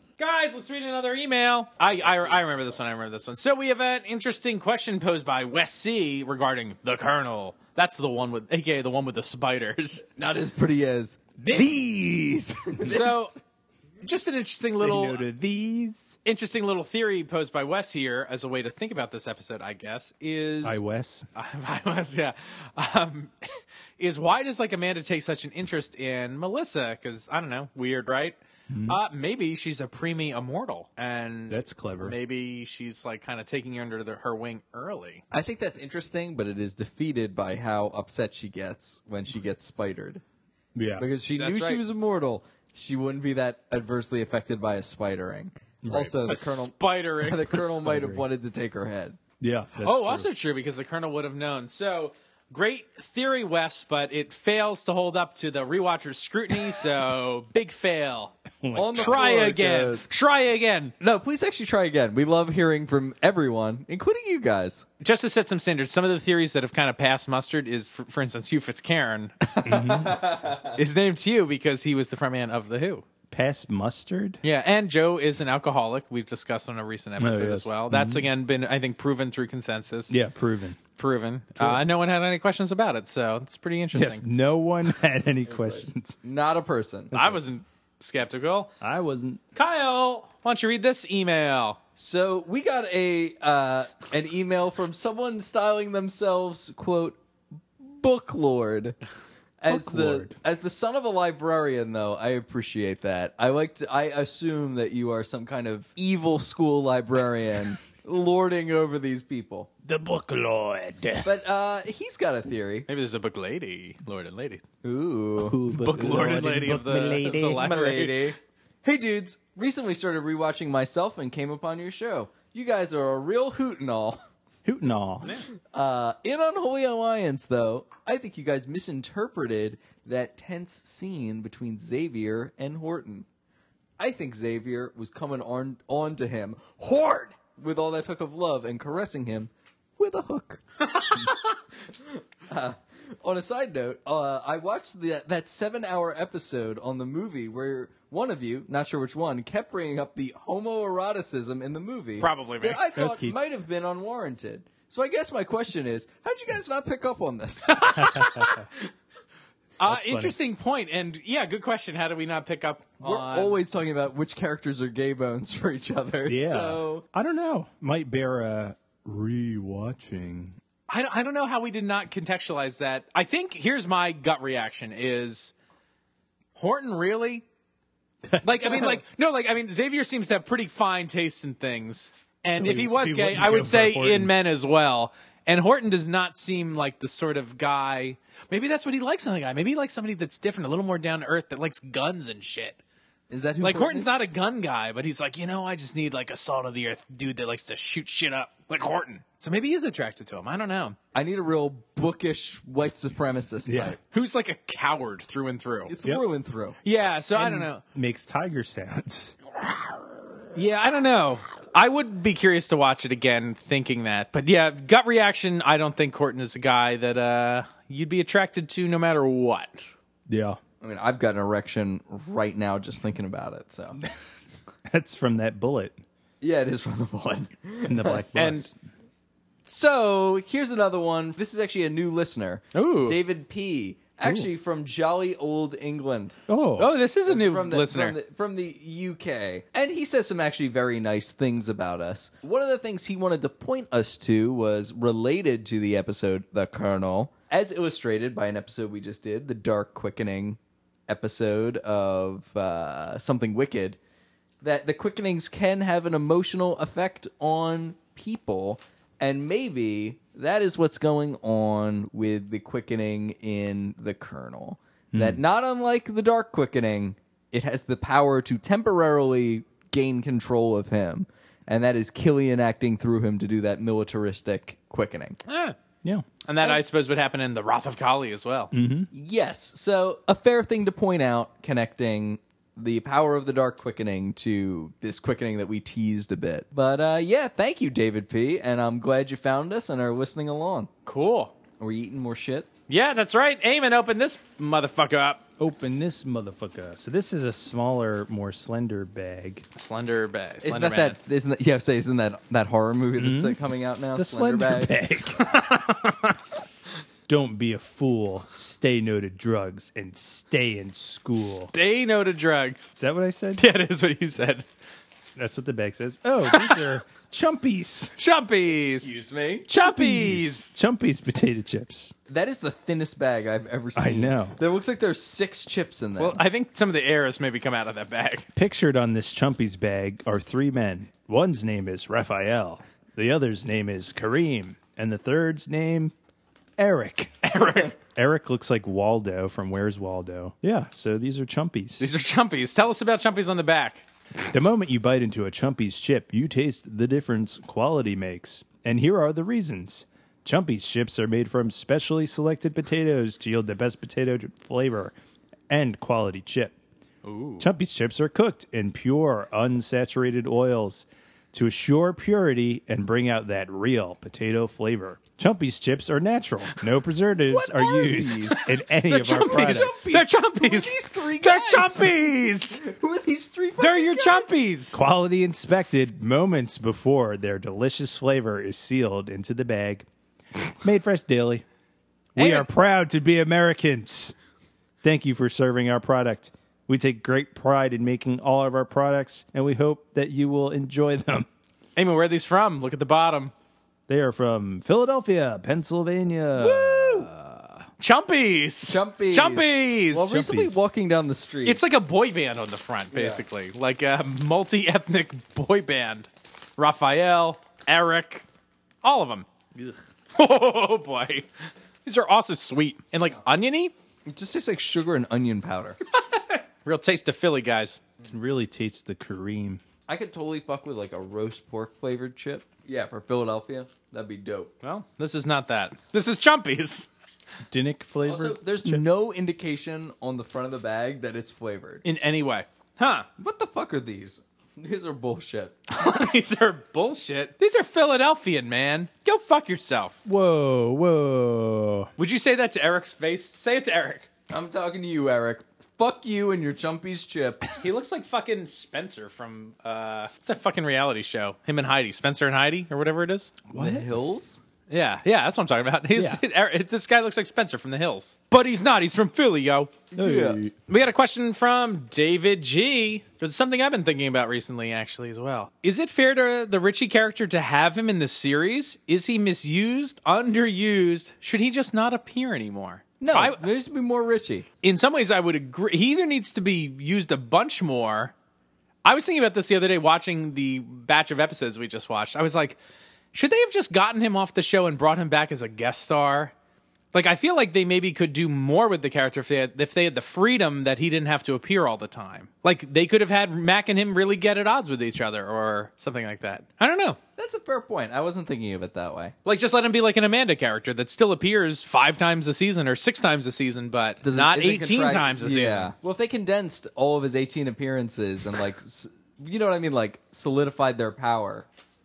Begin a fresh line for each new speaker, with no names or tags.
Guys, let's read another email. I, I, I remember this one. I remember this one. So we have an interesting question posed by Wes C regarding the Colonel. That's the one with, aka the one with the spiders.
Not as pretty as these.
So, just an interesting little
these.
interesting little theory posed by Wes here as a way to think about this episode, I guess, is
Hi, Wes.
I was, yeah. Um, is why does like Amanda take such an interest in Melissa? Because I don't know, weird, right? Uh, maybe she's a preemie immortal, and
Mm-hmm. That's clever.
Maybe she's like kind of taking her under the, her wing early.
I think that's interesting, but it is defeated by how upset she gets when she gets spidered.
Yeah.
Because she
That's
knew she
right.
was immortal, she wouldn't be that adversely affected by a spidering. Also, the
A
colonel,
spidering.
the colonel might have wanted to take her head.
yeah. that's
oh,
true.
also true because the colonel would have known. So great theory, Wes, but it fails to hold up to the rewatcher's scrutiny. So big fail.
On the
Try
floor Oh it
again.
goes.
Try again.
No, please actually try again. We love hearing from everyone, including you guys.
just to set some standards, some of the theories that have kind of passed mustard is, for, for instance, Hugh Fitzcairn
Mm-hmm.
is named Hugh because he was the frontman of The Who.
Pass mustard?
Yeah, and Joe is an alcoholic. We've discussed on a recent episode
Oh, yes. Mm-hmm.
as well. That's again been, I think, proven through consensus.
Yeah, proven.
proven. Uh, no one had any questions about it, so it's pretty interesting.
Yes, no one had any questions.
Not a person.
I wasn't skeptical.
I wasn't.
Kyle, why don't you read this email?
So we got a uh, an email from someone styling themselves quote booklord as the
Booklord.
as the son of a librarian though I appreciate that I like to I assume that you are some kind of evil school librarian lording over these people
The book lord.
but uh, he's got a theory
Maybe there's a book lady, lord and lady,
ooh
book lord and lady of the, of the
My
library.
lady. Hey dudes, recently started rewatching myself and came upon your show. You guys are a real hoot and all.
Hootin' all.
In Unholy Alliance, though, I think you guys misinterpreted that tense scene between Xavier and Horton. I think Xavier was coming on, on to him hard with all that hook of love and caressing him with a hook. Uh, on a side note, uh, I watched the, that seven hour episode on the movie where one of you, not sure which one, kept bringing up the homoeroticism in the movie.
Probably me.
That I
was
thought
Keith.
might have been unwarranted. So I guess my question is, how did you guys not pick up on this?
Uh, interesting point, and yeah, good question. How do we not pick up
We're
on?
always talking about which characters are gay bones for each other.
Yeah.
So
I don't know. Might bear a rewatching.
I, don't- I don't know how we did not contextualize that. I think here's my gut reaction: is Horton really? like, I mean, like no, like I mean, Xavier seems to have pretty fine taste in things, and
So
if
he-
he was
he
gay,
wouldn't
I
go
would
for
say in
Horton.
men as well. And Horton does not seem like the sort of guy. Maybe that's what he likes in a guy. Maybe he likes somebody that's different, a little more down to earth, that likes guns and shit.
is that who
Like
Horton
Horton's
is?
not a gun guy, but he's like, you know, I just need like a salt of the earth dude that likes to shoot shit up, like Horton. So maybe he's attracted to him. I don't know.
I need a real bookish white supremacist
Yeah.
type.
Who's like a coward through and through.
Through and through.
Yeah. So I don't know.
Makes tiger sounds.
Yeah, I don't know. I would be curious to watch it again, thinking that. But yeah, gut reaction. I don't think Horton is a guy that uh you'd be attracted to no matter what.
Yeah.
I mean, I've got an erection right now just thinking about it. So
That's from that bullet
yeah, it is from the bullet.
in the black bus.
And-
So here's another one. This is actually a new listener.
Ooh.
David P. Actually from jolly old England.
Oh,
oh,
this is a new
from the,
listener.
From, the, from the UK. And he says some actually very nice things about us. One of the things he wanted to point us to was related to the episode The Colonel, as illustrated by an episode we just did, the Dark Quickening episode of uh, Something Wicked, that the quickenings can have an emotional effect on people. And maybe that is what's going on with the quickening in the Colonel. That not unlike the dark quickening, it has the power to temporarily gain control of him. And that is Killian acting through him to do that militaristic quickening.
Ah.
yeah.
And that I suppose would happen in the Wrath of Kali as well.
Mm-hmm. Yes. So, a fair thing to point out connecting the power of the dark quickening to this quickening that we teased a bit. But uh, yeah, thank you, David P. And I'm glad you found us and are listening along.
Cool.
Are we eating more shit?
Yeah, that's right. Eamon opened this motherfucker up.
open this motherfucker. So this is a smaller, more slender bag.
Slender bag. Mm-hmm.
Isn't
Slender
that, that isn't that yeah, say isn't that that horror movie that's uh, coming out now?
The slender, bag. Don't be a fool. Stay no to drugs and stay in school.
Stay no to drugs.
is that what I said?
That is what you said.
That's what the bag says. Oh, these are chumpies.
Chumpies.
Excuse me.
Chumpies.
Chumpies potato chips.
That is the thinnest bag I've ever seen.
know.
There looks like there's six chips in there.
Well, I think some of the air has maybe come out of that bag.
Pictured on this chumpies bag are three men. One's name is Raphael, the other's name is Kareem, and the third's name, Eric. Eric. Eric looks like Waldo from Where's Waldo? Yeah, so these are chumpies.
These are chumpies. Tell us about chumpies on the back.
The moment you bite into a Chumpy's chip, you taste the difference quality makes. And here are the reasons. Chumpy's chips are made from specially selected potatoes to yield the best potato j- flavor and quality chip. Chumpy's chips are cooked in pure, unsaturated oils to assure purity and bring out that real potato flavor. Chumpy's chips are natural. No preservatives are,
are
used
these?
in any of our products.
Chumpies.
They're chumpies.
Who are these three guys?
They're chumpies.
Who are these three?
They're
fucking
your
guys?
chumpies.
Quality inspected moments before their delicious flavor is sealed into the bag. Made fresh daily. We
And-
are proud to be Americans. Thank you for serving our product. We take great pride in making all of our products, and we hope that you will enjoy them.
Amy, where are these from? Look at the bottom.
They are from Philadelphia, Pennsylvania.
Chumpies.
Chumpies.
Chumpies.
Well, recently
Chumpies.
walking down the street,
it's like a boy band on the front, basically. Like a multi ethnic boy band. Raphael, Eric, all of them. Oh, boy. These are also sweet and like oniony.
it just tastes like sugar and onion powder.
Real taste of Philly, guys.
Can really taste the Kareem.
I could totally fuck with like a roast pork flavored chip. Yeah, for Philadelphia, that'd be dope.
Well, this is not that. This is Chumpies.
Dinnick flavor.
Also, there's no indication on the front of the bag that it's flavored.
in any way. Huh.
What the fuck are these? These are bullshit.
These are bullshit. These are Philadelphian, man. Go fuck yourself.
whoa, whoa.
Would you say that to Eric's face? Say it to Eric.
I'm talking to you, Eric. Fuck you and your chumpies chips.
He looks like fucking Spencer from uh it's that fucking reality show. Him and Heidi. Spencer and Heidi or whatever it is.
The hills?
Yeah, yeah, that's what I'm talking about. He's,
Yeah.
Eric- this guy looks like Spencer from the hills. But he's not, he's from Philly, yo.
Yeah.
We got a question from David G. It's something I've been thinking about recently, actually, as well. Is it fair to the Richie character to have him in the series? Is he misused, underused? Should he just not appear anymore?
No,
I-
there needs to be more Richie.
in some ways, I would agree. He either needs to be used a bunch more. I was thinking about this the other day watching the batch of episodes we just watched. I was like, should they have just gotten him off the show and brought him back as a guest star? Like, I feel like they maybe could do more with the character if they had, if they had the freedom that he didn't have to appear all the time. Like, they could have had Mac and him really get at odds with each other or something like that. I don't know.
That's a fair point. I wasn't thinking of it that way.
Like, just let him be like an Amanda character that still appears five times a season or six times a season, but
Doesn't-
not
isn't
18
contract-
times a season.
Well, if they condensed all of his 18 appearances and like, s- you know what I mean, like solidified their power.